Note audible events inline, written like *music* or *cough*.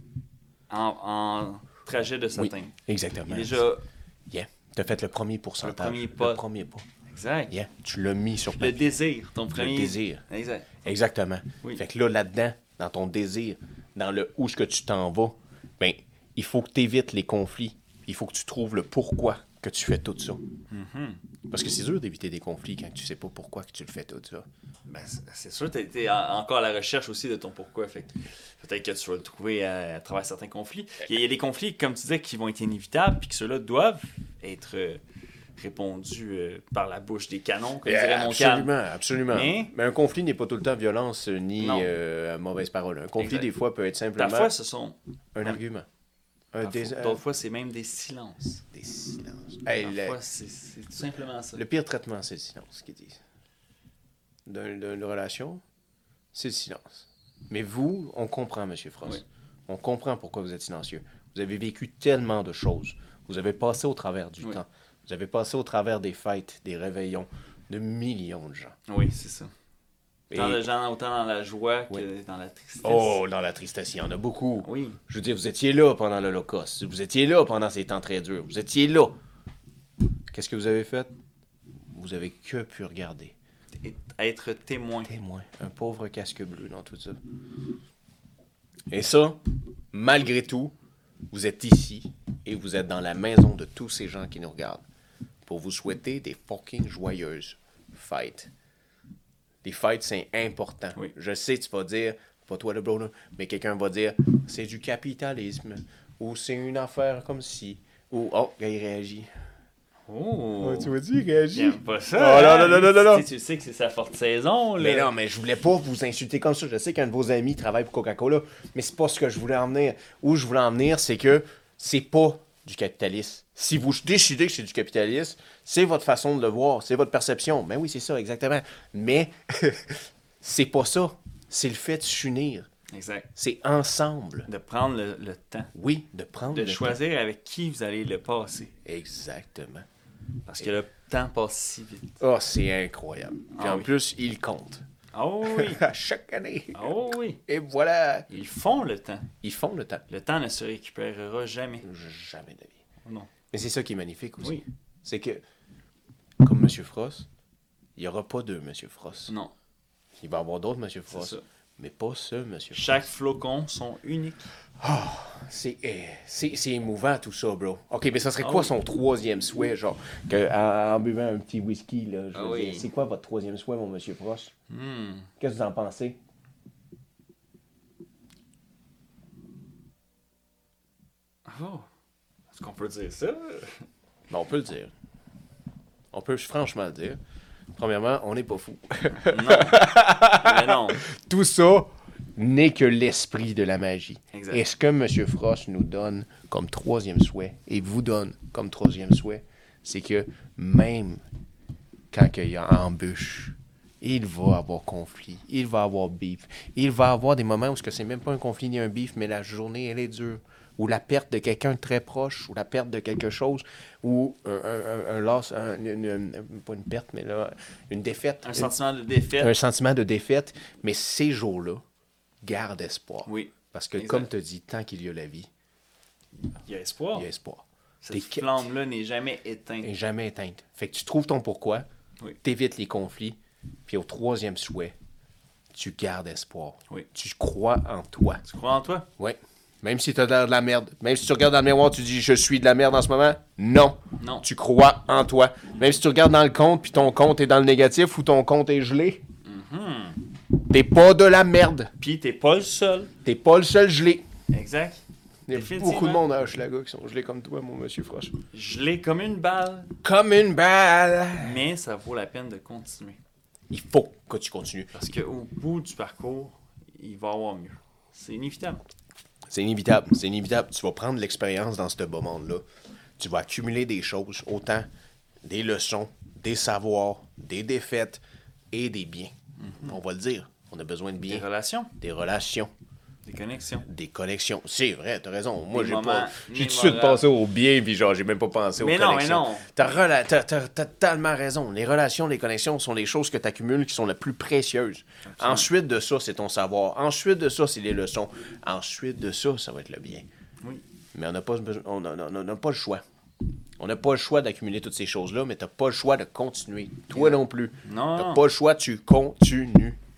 en, en trajet de Oui, s'atteindre. Il exactement. est déjà. Yeah. T'as fait le premier pourcentage. premier pas. Le premier pas. Exact. Yeah. Tu l'as mis sur Le papier. désir, ton premier. désir. Exact. Exactement. Oui. Fait que là, là-dedans, dans ton désir, dans le où ce que tu t'en vas, ben, il faut que tu évites les conflits. il faut que tu trouves le pourquoi que tu fais tout ça. Mm-hmm. Parce que c'est dur d'éviter des conflits quand tu sais pas pourquoi que tu le fais tout ça. Ben, c'est- c'est sûr, tu étais encore à la recherche aussi de ton pourquoi. Fait que peut-être que tu vas le trouver à, à travers certains conflits. Il y, a- il y a des conflits, comme tu disais, qui vont être inévitables, puis que ceux-là doivent être euh, répondus euh, par la bouche des canons, comme Euh, dirait mon calme. absolument, absolument. Mais- Mais... un conflit n'est pas tout le temps violence euh, ni Non. euh, mauvaise parole. Un conflit, Exact. des fois, peut être simplement Parfois, ce sont. un argument. Un parfois- dés- D'autres fois, c'est même des silences. des silences. Hey, le- Parfois, c'est c'est tout simplement ça. Le pire traitement, c'est le silence, qu'ils disent. D'un- D'une relation, c'est le silence. Mais vous, on comprend, M. Frost. Oui. On comprend pourquoi vous êtes silencieux. Vous avez vécu tellement de choses. Vous avez passé au travers du Oui. temps. Vous avez passé au travers des fêtes, des réveillons, de millions de gens. Oui, c'est ça. Et- Tant de gens, autant dans la joie que Oui. dans la tristesse. Oh, dans la tristesse, il y en a beaucoup. Oui. Je veux dire, vous étiez là pendant l'Holocauste. Vous étiez là pendant ces temps très durs. Vous étiez là. Qu'est-ce que vous avez fait? Vous avez que pu regarder. Et être témoin. témoin, un pauvre casque bleu dans tout ça. Et ça, malgré tout, vous êtes ici et vous êtes dans la maison de tous ces gens qui nous regardent pour vous souhaiter des fucking joyeuses fêtes. Les fêtes, c'est important. Oui. Je sais, tu vas dire, pas toi le bonheur, mais quelqu'un va dire, c'est du capitalisme ou c'est une affaire comme si. Ou, oh, il réagit. Oh. vas dire, il réagit. J'aime pas ça. Oh, non, hein. non, non, non, non. Si tu sais que c'est sa forte saison, là. Mais non, mais je voulais pas vous insulter comme ça. Je sais qu'un de vos amis travaille pour Coca-Cola, mais c'est pas ce que je voulais en venir. Où je voulais en venir, c'est que c'est pas du capitalisme. Si vous décidez que c'est du capitalisme, c'est votre façon de le voir, c'est votre perception. Mais oui, c'est ça, exactement. Mais *laughs* c'est pas ça. C'est le fait de s'unir. Exact. C'est ensemble. De prendre le, le temps. Oui, de prendre De le choisir avec qui vous allez le passer. temps. Exactement. Parce que le temps passe si vite. Oh, c'est incroyable. Puis Ah en oui. plus, ils comptent. *laughs* Oh oui. À chaque année. Oh oui. Et voilà. Ils font le temps. Ils font le temps. Le temps ne se récupérera jamais. Jamais de la vie. Non. Mais c'est ça qui est magnifique aussi. Oui. C'est que, comme M. Frost, il n'y aura pas deux M. Frost. Non. Il va y avoir d'autres M. Frost, ça. mais pas ce M. Frost. Chaque flocon sont uniques. C'est eh, c'est- c'est émouvant tout ça, bro. OK, mais ça serait Ah quoi oui. son troisième souhait, genre, que, en, en buvant un petit whisky, là, je Ah veux oui. dire, c'est quoi votre troisième souhait, mon M. Frost? Hmm. Qu'est-ce que vous en pensez? Oh. Est-ce qu'on peut dire ça? Ben, on peut le dire. On peut franchement le dire. Premièrement, on n'est pas fou. Non. *laughs* Mais non. tout ça n'est que l'esprit de la magie. Exact. Et ce que M. Frost nous donne comme troisième souhait, et vous donne comme troisième souhait, c'est que même quand il y a embûche, il va avoir conflit, il va avoir beef, il va avoir des moments où ce que c'est même pas un conflit ni un beef, mais la journée, elle est dure. Ou la perte de quelqu'un de très proche, ou la perte de quelque chose, ou un, un, un- un loss, un- une- une- pas une perte, mais là, une défaite. une- Un sentiment de *laughs* défaite. un sentiment de défaite, mais ces jours-là gardent espoir. Oui. Parce que, Exact. Oh, comme tu dis, tant qu'il y a la vie, Il y a espoir. il y a espoir. Cette T'es- flamme-là n'est jamais éteinte. Et jamais éteinte. Fait que tu trouves ton pourquoi, Oui. t'évites les conflits, puis au troisième souhait, tu gardes espoir. Oui. Tu crois en toi. Tu crois en toi? Ouais. Même si tu as de la merde, même si tu regardes dans le miroir, tu dis je suis de la merde en ce moment, non. Non. Tu crois en toi. Même si tu regardes dans le compte, puis ton compte est dans le négatif ou ton compte est gelé, Mm-hmm. t'es pas de la merde. Puis t'es pas le seul. T'es pas le seul gelé. Exact. Il y a Définitivement. beaucoup de monde à Hochelaga qui sont gelés comme toi, mon monsieur Frost. Je l'ai comme une balle, Comme une balle! mais ça vaut la peine de continuer. Il faut que tu continues. Parce qu'au bout du parcours, il va y avoir mieux. C'est inévitable. C'est inévitable, c'est inévitable. Tu vas prendre l'expérience dans ce beau monde-là. Tu vas accumuler des choses, autant des leçons, des savoirs, des défaites et des biens. On va le dire. On a besoin de Mhm. Des biens, relations, des relations, des connexions. des connexions. C'est vrai, t'as raison. Moi, Des j'ai moments pas. J'ai tout de suite mémorables. pensé aux biens, puis genre, j'ai même pas pensé aux Mais non, mais connexions. non. T'as rela- t'as- t'as- t'as totalement raison. Les relations, les connexions sont les choses que tu accumules qui sont les plus précieuses. Ensuite de ça, c'est ton savoir. Ensuite de ça, c'est les leçons. Ensuite de ça, ça va être le bien. Oui. Mais on n'a pas, besoin- on n'a- on n'a- on n'a pas le choix. On n'a pas le choix d'accumuler toutes ces choses-là, mais tu pas le choix de continuer. Toi non plus. Non, non. Tu pas le choix, tu continues.